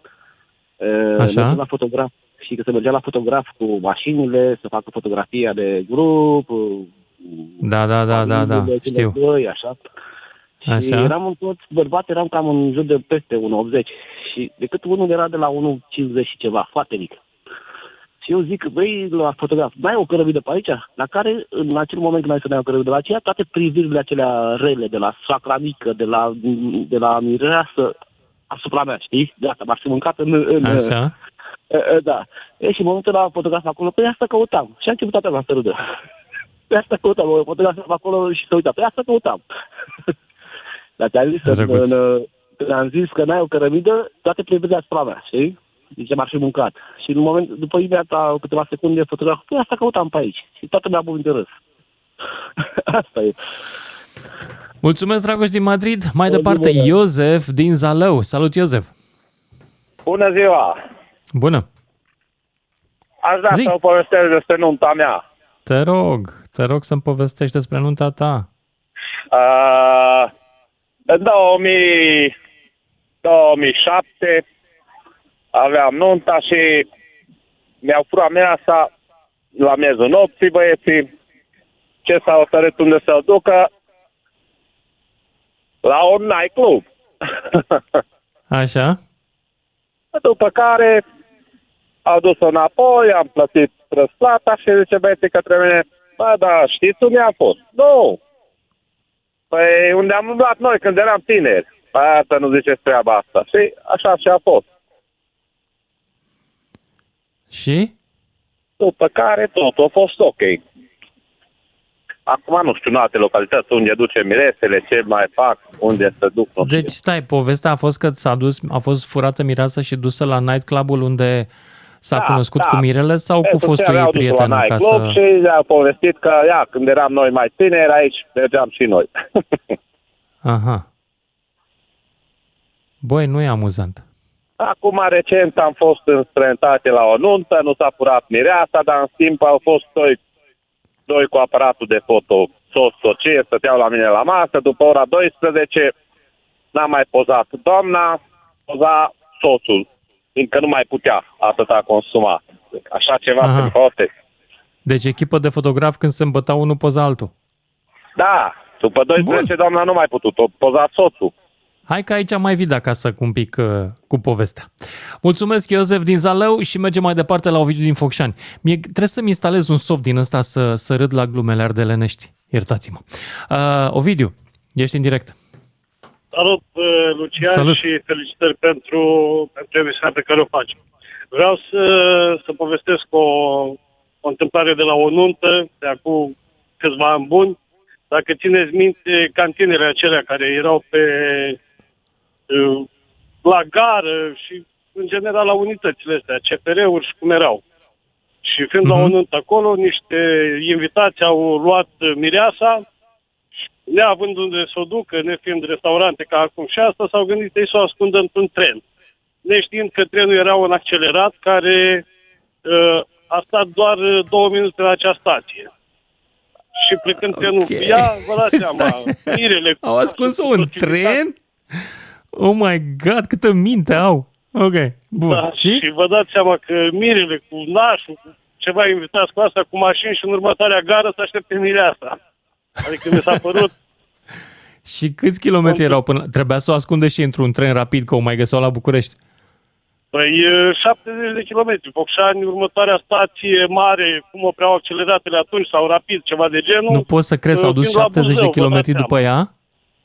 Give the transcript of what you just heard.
Eh, Așa. mergeam La fotograf și că se mergea la fotograf cu mașinile, să facă fotografia de grup, Da, da, da, da, da, familiile, cele știu. Doi, așa. Și Așa. eram în toți bărbați, eram cam în jur de peste 1,80 și decât unul era de la 1,50 și ceva, foarte mic. Și eu zic, băi, la fotograf, n-ai o cărămidă pe aici? La care, în acel moment când ai să ne ai o cărămidă, la aceea toate privirile acelea rele, de la soacra mică, de la, de la mireasă, asupra mea, știi? De asta m-ar fi mâncat în... în Așa? E, e, Da. E, și în momentul ăla fotograf acolo, pe asta căutam. Și a început toată lumea să râdă. Pe asta căutam, o fotograf acolo și să uita. Pe asta căutam. Dar ți-am zis, în, Drăguț. în, când am zis că n-ai o cărămidă, toate privirile asupra mea, știi? Zice, m-ar fi mâncat. Și în moment, după imediat câteva secunde, fotograf, pe asta căutam pe aici. Și toată mi-a bun de râs. asta e. Mulțumesc, Dragoș din Madrid. Mai departe, Iosef din Zalău. Salut, Iosef. Bună ziua! Bună. Aș vrea Zi. să vă povestesc despre nunta mea. Te rog, te rog să-mi povestești despre nunta ta. Uh, în 2000, 2007 aveam nunta și mi-au furat mireasa la miezul nopții băieții. Ce s-au hotărât unde să o ducă? La un nightclub. Așa? După care au dus-o înapoi, am plătit răsplata și zice băieții către mine, bă, da, știți unde am fost? Nu. Păi unde am umblat noi când eram tineri. Păi asta nu ziceți treaba asta. Și așa și a fost. Și? După care totul a fost ok. Acum nu știu în alte localități unde duce miresele, ce mai fac, unde se duc, nu știu. Deci, stai, povestea a fost că s-a dus, a fost furată mireasa și dusă la nightclub-ul unde s-a Da, cunoscut da. cu Mirele sau E, cu soția fostul mea ei au dus-o prieten la acasă? nightclub și le-au povestit că, ia, când eram noi mai tineri, aici mergeam și noi. Aha. Băi, nu e amuzant. Acum, recent, am fost în străinătate la o nuntă, nu s-a furat mireasa, dar în schimb au fost doi, doi cu aparatul de foto, soț, soție, stăteau la mine la masă, după ora 12 n-a mai pozat doamna, poza soțul, fiindcă nu mai putea atâta consuma. Așa ceva Aha. se poate. Deci echipă de fotograf când se îmbăta unul poza altul. Da, după 12 Bun. doamna nu mai putut, o poza soțul. Hai că aici mai vii de acasă cu un pic uh, cu povestea. Mulțumesc, Iosef din Zalău și mergem mai departe la Ovidiu din Focșani. Mie trebuie să-mi instalez un soft din ăsta să, să râd la glumele ardelenești. Iertați-mă. Uh, Ovidiu, ești în direct. Salut, uh, Lucian, Salut. și felicitări pentru, pentru emisiunea pe care o faci. Vreau să, să povestesc o, o întâmplare de la o nuntă de acum câțiva ani buni. Dacă țineți minte, cantinele acelea care erau pe uh, la gară și în general la unitățile astea, CPR-uri și cum erau. Și fiind la o nuntă acolo, niște invitați au luat uh, mireasa neavând unde să o ducă, nefiind restaurante ca acum și asta, s-au gândit ei să o ascundă într-un tren. Neștiind că trenul era un accelerat care uh, a stat doar uh, două minute la acea stație. Și plecând trenul cu ea, vă dați seama, mirele... cu Au ascuns-o în tren? Oh my god, câtă minte au! Ok, bun. Da, și? și vă dați seama că mirele cu nașul, cu ceva invitați cu asta, cu mașini și în următoarea gară să aștepte mireasa. Adică mi s-a părut Și câți kilometri erau până... Trebuia să o ascunde și într-un tren rapid, că o mai găseau la București. Păi e, 70 de kilometri. Focșani, următoarea stație mare, cum opreau acceleratele atunci sau rapid, ceva de genul. Nu pot să crezi, s-au dus fiind la 70 de Buzău, vă kilometri dați după ea?